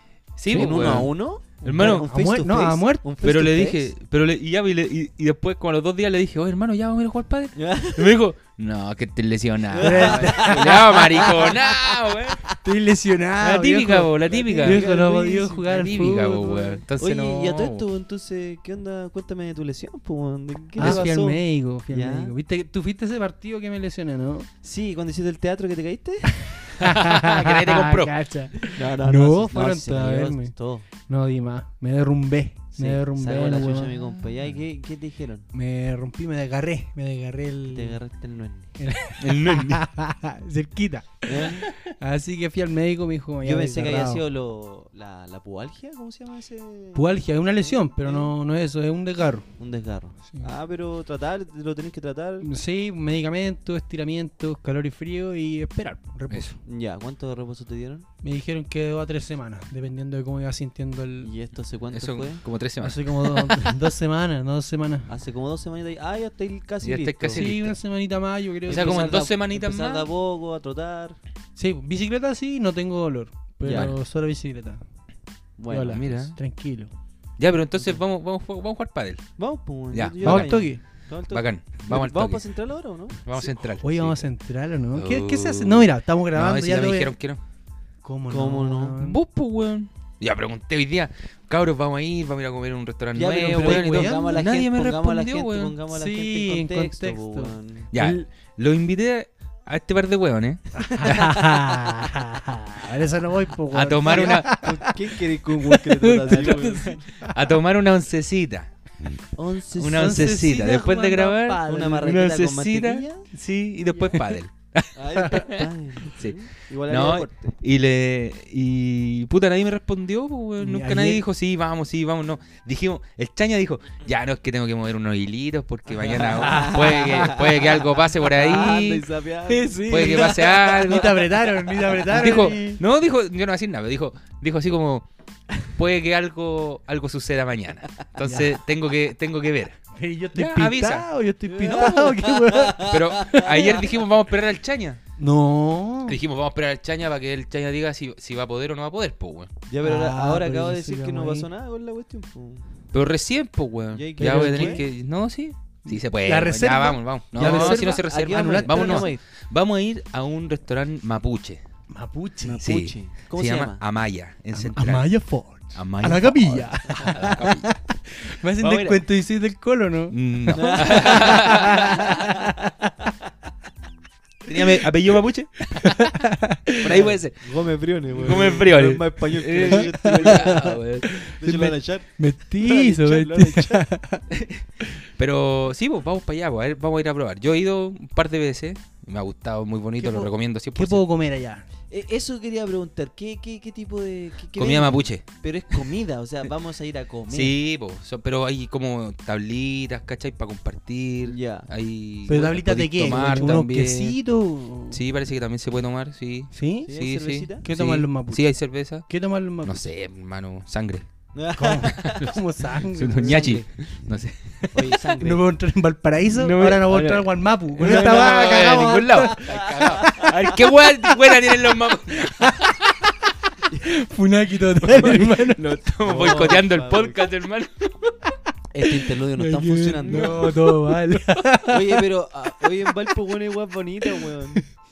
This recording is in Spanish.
Sí, ¿en pues, uno weón. a uno? Hermano, ¿Un a muer- no, a muerte. ¿Un face Pero to le face? dije, pero le- y ya, y, le- y- y después, como a los dos días, le dije, oye, hermano, ya vamos a ir a jugar padre. Ya. Y me dijo, no, que te lesionado. no, mariconado, weón. Estoy lesionado. La típica, viejo. po, la típica. Viejo, no ha Luis, podido jugar La al típica, po, fútbol. weón. Entonces, Oye, no, y a todo po. esto, entonces, ¿qué onda? Cuéntame de tu lesión, po, weón. ¿De ¿Qué Ah, te fui al pasó? médico, fui al Ya. médico. ¿Viste que tú fuiste a ese partido que me lesioné, no? Sí, cuando hiciste el teatro que te caíste. Que nadie te compró. Cacha. No, no, No, sí, fueron se me todas, dio verme. Todo. No di más, me derrumbé, Sí, me derrumbé. sacó la la chucha huevona. mi compa. Ya, ¿y qué, qué te dijeron? Me rompí, me desgarré, me desgarré el... Te agarraste el nuez. El nene. cerquita. Así que fui al médico, me dijo, ya Yo pensé que había desgarrado. sido lo, la, la pubalgia, ¿cómo se llama ese? pubalgia, es una lesión, pero no, no es eso, es un desgarro. Un desgarro. Sí. Ah, pero tratar, lo tenés que tratar. Sí, medicamentos, estiramientos, calor y frío y esperar, reposo. Eso. Ya, ¿cuánto de reposo te dieron? Me dijeron que dos a tres semanas, dependiendo de cómo iba sintiendo el... ¿Y esto hace cuánto Eso fue? como tres semanas. Hace como do- dos semanas, no dos semanas. Hace como dos semanitas. y- Ah, ya estáis casi Ya estáis listo. casi Sí, listo. una semanita más, yo creo. O sea, que- como en Empezar de dos a- semanitas empezar de más. a poco, a trotar. Sí, bicicleta sí, no tengo dolor, pero Ya. solo bicicleta. Bueno, Hola, mira. Tranquilo. Ya, pero entonces vamos, vamos, vamos a jugar pádel. vamos, pues. Ya, Vamos al toque. Bacán. Vamos ¿Vamos al para toque. central ahora o no? Vamos a central. Hoy sí. vamos a entrar o no. ¿Qué, Oh. qué se hace? No, mira, estamos No, grabando. ese ya ya me te voy a- Ah. dijeron que no. ¿Cómo no? ¿Cómo no? weón? Vos, pues, weón. Ya pregunté hoy día, cabros, vamos a ir, vamos a ir a comer a un restaurante Ya, nuevo, pero, weón, y todo. pongamos a la Nadie gente, me pongamos a la respondió, gente, weón. pongamos a la Sí, gente en en contexto, po, contexto. weón. Ya, El- lo invité a este par de hueones A eso no voy, po, a weón. tomar una, ¿Quién quiere con un que le trata así, weón? a tomar una oncecita. Once Una son- oncecita. oncecitas Después de jugando a grabar, pádel. Una una marraqueta con oncecita. mantequilla. Sí, y después pádel. Ahí está, padre. Sí. Igual No, haría corte. Y le. Y puta, nadie me respondió, pues, weón. Ni Nunca ayer. nadie dijo, sí, vamos, sí, vamos, no. Dijimos, el chaña dijo, ya no es que tengo que mover unos hilitos porque mañana puede que, puede que algo pase por Ah, Anda y ahí. pues, sapeando. Ah, Sí, sí. Puede que pase algo. Ni te apretaron, ni te apretaron. Dijo, ni- no, dijo, yo no voy a decir nada, pero dijo, dijo así como, puede que algo, algo suceda mañana. Entonces tengo que, tengo que ver. Pero yo estoy Ya, pintado, avisa. yo estoy pintado, qué weón. Pero ayer dijimos, vamos a esperar al Chaña. No. Dijimos, vamos a esperar al Chaña para que el Chaña diga si, si va a poder o no va a poder, pues, weón. Ya, pero ahora- Ah, ahora pero acabo de yo sí decir que llamo no ahí. pasó nada con la cuestión. po. Pero recién, pues, weón. ¿Y ahí Ya qué? voy a ¿Qué? tener que... No, sí. Sí se puede. La weón. reserva. Ya, vamos, vamos. No, La reserva. si no se Aquí reserva. vamos a ir, Vámonos. vamos a ir. Vamos a ir a un restaurante mapuche. Mapuche. Sí. Mapuche. ¿Cómo se llama? Amaya, en Central. Amaya Ford. Amaya A la Ford. capilla. A la capilla. Me hacen Vamos a ir a- descuento y Ah, soy del colo, ¿no? No. Tenés ¿Tenía me- apellido mapuche? Por ahí puede ser. Gómez Briones, weón. Gómez Pero Briones. Es más español que la Eh, chucha, ya, weón. De hecho, lo van a echar. Mestizo, Lo van a echar, lo van a mestizo. echar. Pero sí, pues vamos para allá, pues, a ver, vamos a ir a probar. Yo he ido un par de veces, me ha gustado, muy bonito, ¿Qué lo po- recomiendo 100%. ¿Qué puedo comer allá? Eh, Eso quería preguntar. ¿Qué, qué, qué tipo de. qué- qué Comida venden? mapuche. Pero es comida, o sea, vamos a ir a comer. Sí, pues, so- pero hay como tablitas, ¿cachai? Para compartir. Ya. Hay podéis ¿Pero tablitas de qué? Tomar ¿Unos también. quesitos? Sí, parece que también se puede tomar, sí. ¿Sí? ¿Sí? sí, hay sí. cervecita? ¿Qué Sí. toman los mapuches? Sí, hay cerveza. ¿Qué toman los No mapuches? sé, hermano, sangre. ¿Cómo? Como sangre. Son unos weón. ñachi. No sé. Oye, sangre. No puedo entrar en Valparaíso, No, ahora no puedo ahora- entrar en Guanmapu. Con No, esta no, weá no, no, cagamos a ningún harta. lado. A ver, qué buena, buena tienen los mapuches. Funaki total, hermano. No, estamos No, boicoteando el compadre. podcast, hermano. Este interludio no está Aquí- funcionando. No, todo mal. Oye, pero ah, oye en Valpo, weón, es weón bonita, weón.